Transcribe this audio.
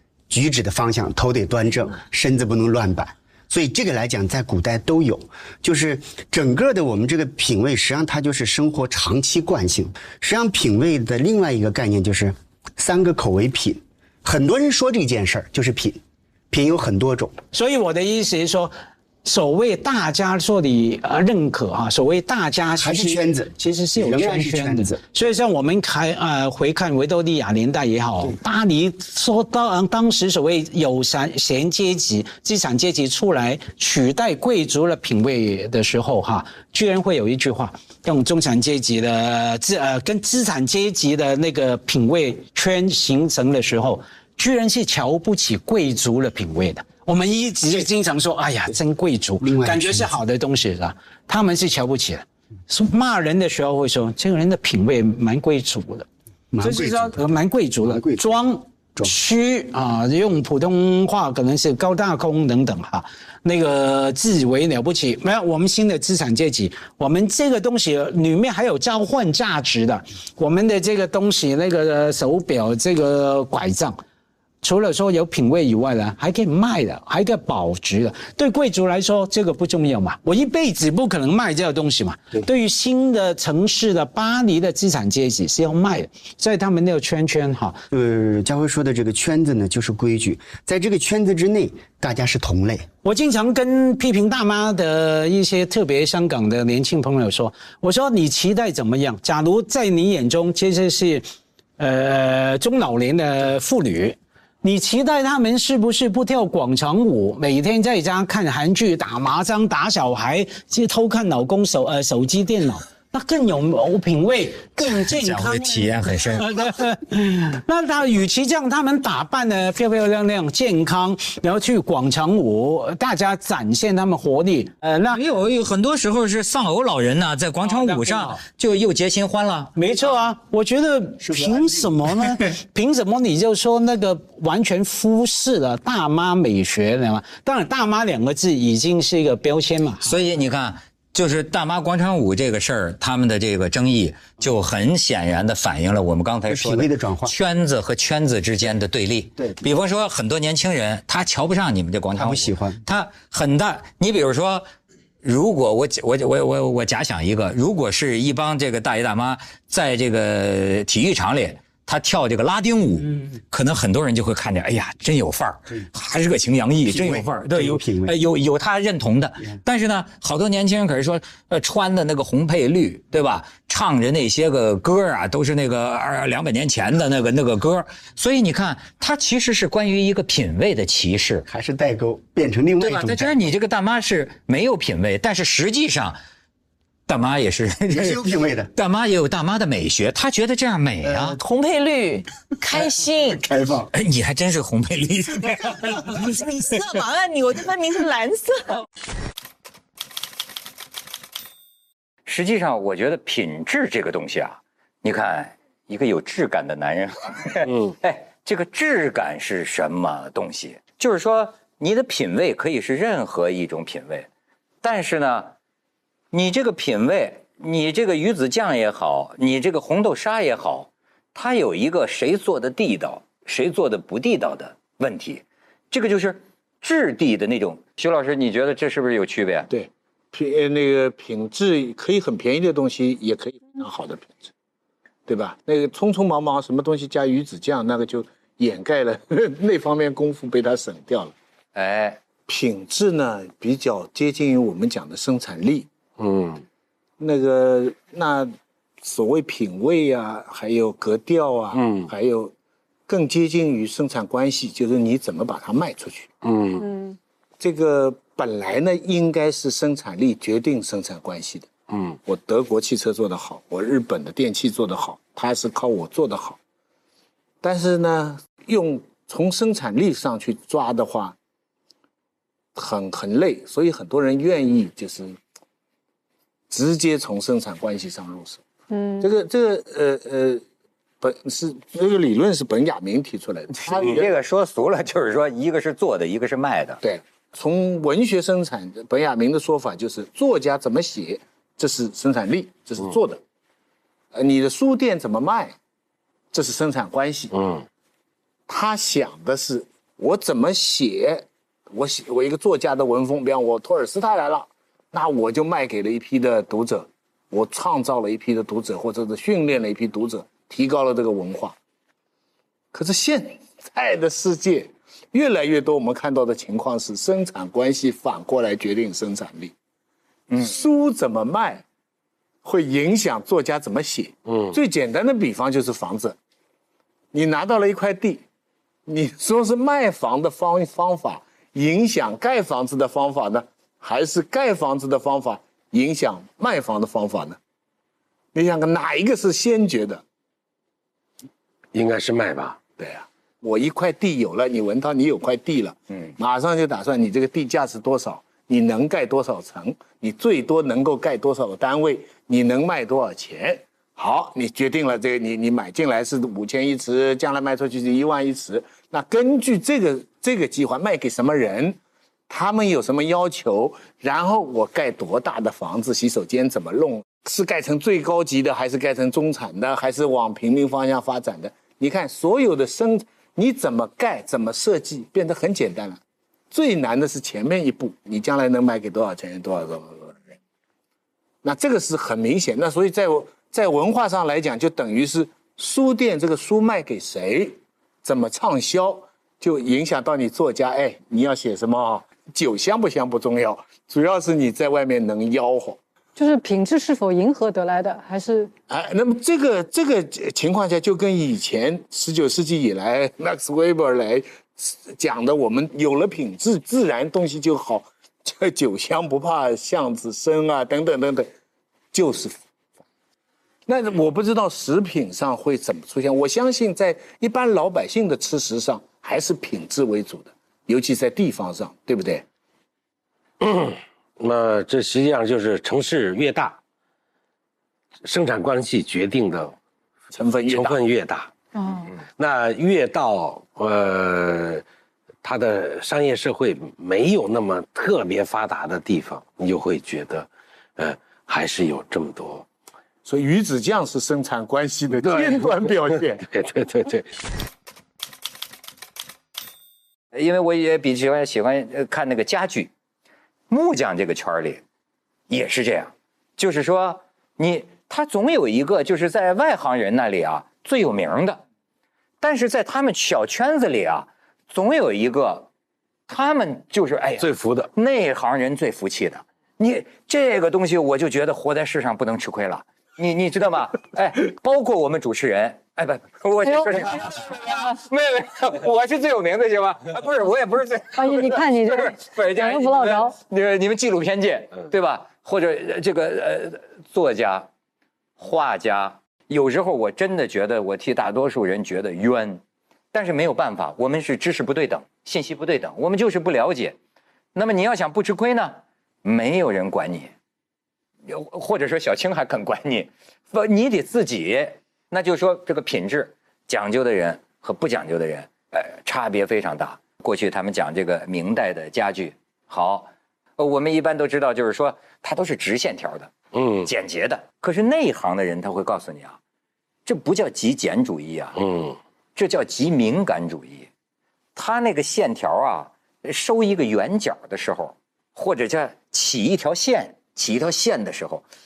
举止的方向，头得端正，身子不能乱摆。所以这个来讲，在古代都有，就是整个的我们这个品味，实际上它就是生活长期惯性。实际上，品味的另外一个概念就是三个口味品。很多人说这件事儿就是品，品有很多种。所以我的意思是说。所谓大家做的呃认可啊，所谓大家还是圈子，其实是有圈圈子。所以像我们看呃回看维多利亚年代也好，巴黎说当当时所谓有闲闲阶级、资产阶级出来取代贵族的品味的时候哈，居然会有一句话，用中产阶级的资呃跟资产阶级的那个品味圈形成的时候，居然是瞧不起贵族的品味的。我们一直经常说，哎呀，真贵族，感觉是好的东西是吧？他们是瞧不起的，说骂人的时候会说，这个人的品味蛮贵族的，蛮贵族，蛮贵族的，装虚啊，用普通话可能是高大空等等哈，那个自以为了不起。没有，我们新的资产阶级，我们这个东西里面还有交换价值的，我们的这个东西，那个手表，这个拐杖。除了说有品味以外呢，还可以卖的，还可以保值的。对贵族来说，这个不重要嘛？我一辈子不可能卖这个东西嘛。对于新的城市的巴黎的资产阶级是要卖的，在他们那个圈圈哈。呃，家辉说的这个圈子呢，就是规矩，在这个圈子之内，大家是同类。我经常跟批评大妈的一些特别香港的年轻朋友说，我说你期待怎么样？假如在你眼中，其实是，呃，中老年的妇女。你期待他们是不是不跳广场舞，每天在家看韩剧、打麻将、打小孩，去偷看老公手呃手机、电脑？那更有品味，更健康，体验很深。那他与其这样，他们打扮的漂漂亮亮、健康，然后去广场舞，大家展现他们活力。呃，那有有很多时候是丧偶老人呢，在广场舞上就又结新欢了。没错啊，我觉得凭什么呢？凭什么你就说那个完全忽视了大妈美学呢？当然，大妈两个字已经是一个标签嘛。所以你看。就是大妈广场舞这个事儿，他们的这个争议就很显然的反映了我们刚才说的圈子和圈子之间的对立。对比方说，很多年轻人他瞧不上你们这广场舞，喜欢他很大。你比如说，如果我我我我我假想一个，如果是一帮这个大爷大妈在这个体育场里。他跳这个拉丁舞，可能很多人就会看见，哎呀，真有范儿，还热情洋溢，真有范儿，对，有品味，有有他认同的。但是呢，好多年轻人可是说，呃，穿的那个红配绿，对吧？唱着那些个歌啊，都是那个二两百年前的那个那个歌。所以你看，它其实是关于一个品味的歧视，还是代沟变成另外一种。对吧？那你这个大妈是没有品味，但是实际上。大妈也是也是 有品味的，大妈也有大妈的美学，她觉得这样美啊，红配绿，开心，开放。哎，你还真是红配绿，你色盲啊你，我这分明是蓝色。实际上，我觉得品质这个东西啊，你看一个有质感的男人，嗯，哎，这个质感是什么东西？就是说，你的品味可以是任何一种品味，但是呢。你这个品味，你这个鱼子酱也好，你这个红豆沙也好，它有一个谁做的地道，谁做的不地道的问题，这个就是质地的那种。徐老师，你觉得这是不是有区别？对，品那个品质可以很便宜的东西，也可以非常好的品质，对吧？那个匆匆忙忙什么东西加鱼子酱，那个就掩盖了 那方面功夫被他省掉了。哎，品质呢比较接近于我们讲的生产力。嗯，那个那所谓品味啊，还有格调啊，嗯，还有更接近于生产关系，就是你怎么把它卖出去。嗯嗯，这个本来呢应该是生产力决定生产关系的。嗯，我德国汽车做得好，我日本的电器做得好，它是靠我做得好。但是呢，用从生产力上去抓的话，很很累，所以很多人愿意就是。直接从生产关系上入手，嗯，这个这个呃呃，本是这个理论是本雅明提出来的。你这个说俗了，就是说一个是做的，一个是卖的。对，从文学生产，本雅明的说法就是作家怎么写，这是生产力，这是做的。呃，你的书店怎么卖，这是生产关系。嗯，他想的是我怎么写，我写我一个作家的文风，比方我托尔斯泰来了，那我就卖给了一批的读者，我创造了一批的读者，或者是训练了一批读者，提高了这个文化。可是现在的世界，越来越多我们看到的情况是，生产关系反过来决定生产力。嗯，书怎么卖，会影响作家怎么写。嗯，最简单的比方就是房子，你拿到了一块地，你说是卖房的方方法影响盖房子的方法呢，还是盖房子的方法影响卖房的方法呢？你想看哪一个是先决的？应该是卖吧。对呀、我一块地有了，你文涛你有块地了，嗯，马上就打算你这个地价是多少，你能盖多少层，你最多能够盖多少个单位，你能卖多少钱？好，你决定了这个，你你买进来是五千一尺，将来卖出去是一万一尺。那根据这个这个计划卖给什么人，他们有什么要求，然后我盖多大的房子，洗手间怎么弄，是盖成最高级的，还是盖成中产的，还是往平民方向发展的？你看所有的生，你怎么盖，怎么设计，变得很简单了。最难的是前面一步，你将来能卖给多少钱，多少多少多少人。那这个是很明显。那所以在在文化上来讲，就等于是书店这个书卖给谁，怎么畅销，就影响到你作家。哎，你要写什么？酒香不香不重要，主要是你在外面能吆喝。就是品质是否迎合得来的，还是哎，那么这个这个情况下，就跟以前十九世纪以来 Max Weber 来讲的，我们有了品质，自然东西就好，这酒香不怕巷子深啊，等等等等，就是。那我不知道食品上会怎么出现，我相信在一般老百姓的吃食上还是品质为主的，尤其在地方上，对不对？那这实际上就是城市越大，生产关系决定的成分越大，成分越大。哦，那越到呃，它的商业社会没有那么特别发达的地方，你就会觉得，呃，还是有这么多。所以鱼子酱是生产关系的尖端表现。对对对对，因为我也比喜欢喜欢呃看那个家具，木匠这个圈儿里也是这样，就是说你他总有一个就是在外行人那里啊最有名的，但是在他们小圈子里啊，总有一个他们就是哎呀最服的。内行人最服气的。你这个东西，我就觉得活在世上不能吃亏了。你你知道吗？哎，包括我们主持人，哎不，我就说这个，没有没有，我是最有名的，行吗？啊不是，我也不是最。哎呀，你看你这不是不落着。你们你们纪录片界，对吧？或者呃这个呃作家、画家，有时候我真的觉得我替大多数人觉得冤，但是没有办法，我们是知识不对等，信息不对等，我们就是不了解。那么你要想不吃亏呢，没有人管你，有或者说小青还肯管你，不，你得自己。那就是说这个品质讲究的人和不讲究的人，呃，差别非常大。过去他们讲这个明代的家具好，呃我们一般都知道，就是说它都是直线条的，嗯简洁的。可是内行的人他会告诉你啊，这不叫极简主义啊，嗯，这叫极敏感主义。他那个线条啊，收一个圆角的时候，或者叫起一条线，起一条线的时候，